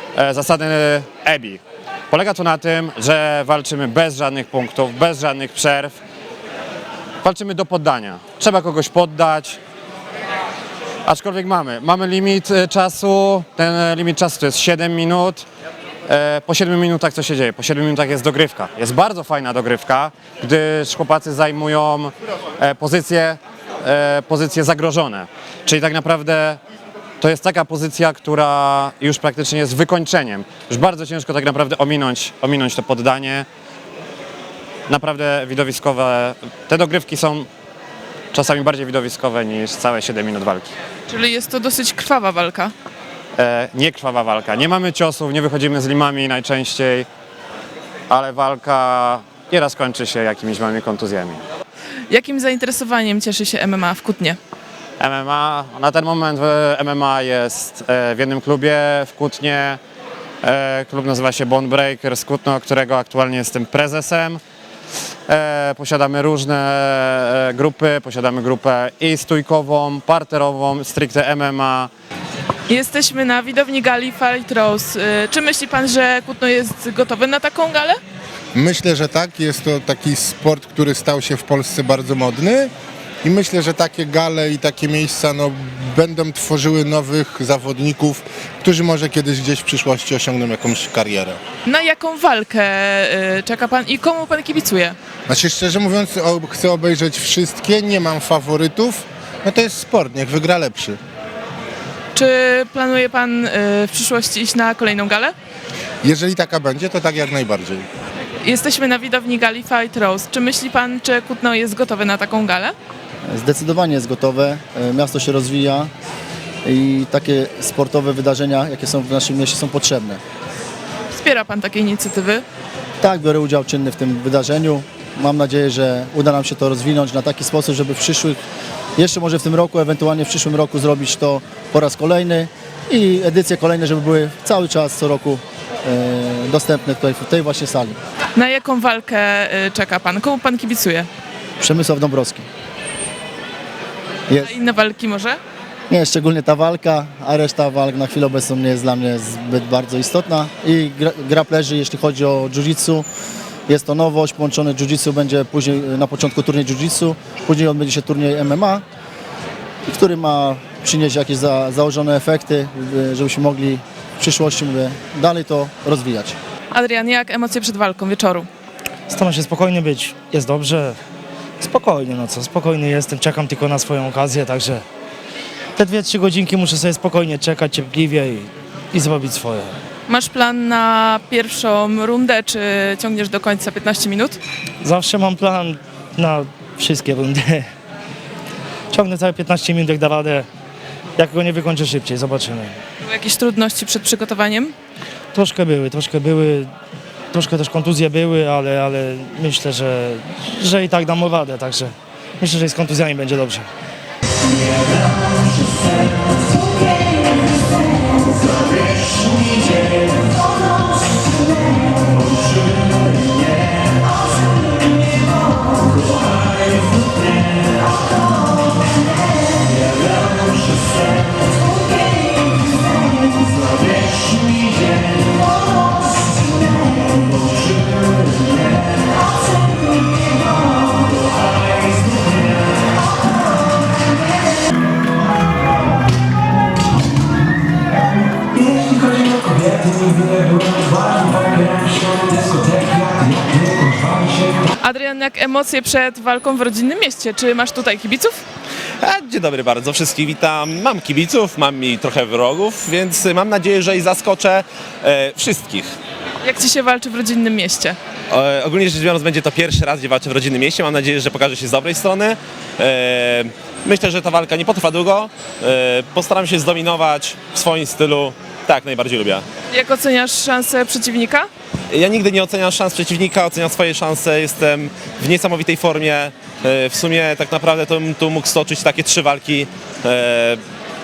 e, zasady EBI. Polega to na tym, że walczymy bez żadnych punktów, bez żadnych przerw. Walczymy do poddania. Trzeba kogoś poddać, aczkolwiek mamy. Mamy limit e, czasu, ten e, limit czasu to jest 7 minut. E, Po 7 minutach co się dzieje? Po 7 minutach jest dogrywka. Jest bardzo fajna dogrywka, gdyż chłopacy zajmują e, pozycje, e, pozycje zagrożone. Czyli tak naprawdę to jest taka pozycja, która już praktycznie jest wykończeniem. Już bardzo ciężko tak naprawdę ominąć, ominąć to poddanie. Naprawdę widowiskowe. Te dogrywki są czasami bardziej widowiskowe niż całe 7 minut walki. Czyli jest to dosyć krwawa walka. E, nie krwawa walka. Nie mamy ciosów, nie wychodzimy z limami najczęściej, ale walka nieraz kończy się jakimiś małymi kontuzjami. Jakim zainteresowaniem cieszy się MMA w Kutnie? MMA. Na ten moment w MMA jest e, w jednym klubie w Kutnie. E, Klub nazywa się Bone Breaker z Kutno, którego aktualnie jestem prezesem. E, Posiadamy różne e, grupy, posiadamy grupę i stójkową, parterową, stricte MMA. Jesteśmy na widowni gali Fight Rose. Czy myśli pan, że Kutno jest gotowy na taką galę? Myślę, że tak. Jest to taki sport, który stał się w Polsce bardzo modny. I myślę, że takie gale i takie miejsca no, będą tworzyły nowych zawodników, którzy może kiedyś gdzieś w przyszłości osiągną jakąś karierę. Na jaką walkę y, czeka pan i komu pan kibicuje? Znaczy szczerze mówiąc, o, chcę obejrzeć wszystkie, nie mam faworytów. No to jest sport, niech wygra lepszy. Czy planuje pan y, w przyszłości iść na kolejną galę? Jeżeli taka będzie, to tak jak najbardziej. Jesteśmy na widowni gali Fight Rose. Czy myśli pan, że Kutno jest gotowe na taką galę? Zdecydowanie jest gotowe, e, miasto się rozwija i takie sportowe wydarzenia, jakie są w naszym mieście, są potrzebne. Wspiera pan takie inicjatywy? Tak, biorę udział czynny w tym wydarzeniu. Mam nadzieję, że uda nam się to rozwinąć na taki sposób, żeby w przyszłych, jeszcze może w tym roku, ewentualnie w przyszłym roku zrobić to po raz kolejny i edycje kolejne, żeby były cały czas co roku e, dostępne tutaj w tej właśnie sali. Na jaką walkę y, czeka pan? Komu pan kibicuje? Przemysław Dąbrowski. Jest, inne walki może? nie, szczególnie ta walka, a reszta walk na chwilę obecną nie jest dla mnie zbyt bardzo istotna. I gra, grapplerzy, jeśli chodzi o jiu-jitsu, jest to nowość, połączony jiu-jitsu będzie później, na początku turniej jiu-jitsu, później odbędzie się turniej MMA, który ma przynieść jakieś za, założone efekty, y, żebyśmy mogli w przyszłości mówię, dalej to rozwijać. Adrian, jak emocje przed walką wieczoru? Staram się spokojny być, jest dobrze. Spokojnie, no co, spokojny jestem, czekam tylko na swoją okazję, także te dwie, trzy godzinki muszę sobie spokojnie czekać, cierpliwie i, i zrobić swoje. Masz plan na pierwszą rundę, czy ciągniesz do końca 15 minut? Zawsze mam plan na wszystkie rundy. Ciągnę całe 15 minut, jak da radę. Jak go nie wykończę szybciej, zobaczymy. Były jakieś trudności przed przygotowaniem? Troszkę były, troszkę były, troszkę też kontuzje były, ale, ale myślę, że, że i tak dam radę, także myślę, że z kontuzjami będzie dobrze. Jeśli Adrian, jak emocje przed walką w rodzinnym mieście? Czy masz tutaj kibiców? Dzień dobry bardzo, wszystkich witam. Mam kibiców, mam i trochę wrogów, więc mam nadzieję, że i zaskoczę e, wszystkich. Jak ci się walczy w rodzinnym mieście? E, ogólnie rzecz biorąc, będzie to pierwszy raz, gdzie walczę w rodzinnym mieście. Mam nadzieję, że pokaże się z dobrej strony. E, myślę, że ta walka nie potrwa długo. E, postaram się zdominować w swoim stylu. Tak, najbardziej lubię. Jak oceniasz szanse przeciwnika? Ja nigdy nie oceniam szans przeciwnika, oceniam swoje szanse. Jestem w niesamowitej formie. E, W sumie tak naprawdę to bym tu mógł stoczyć takie trzy walki. E,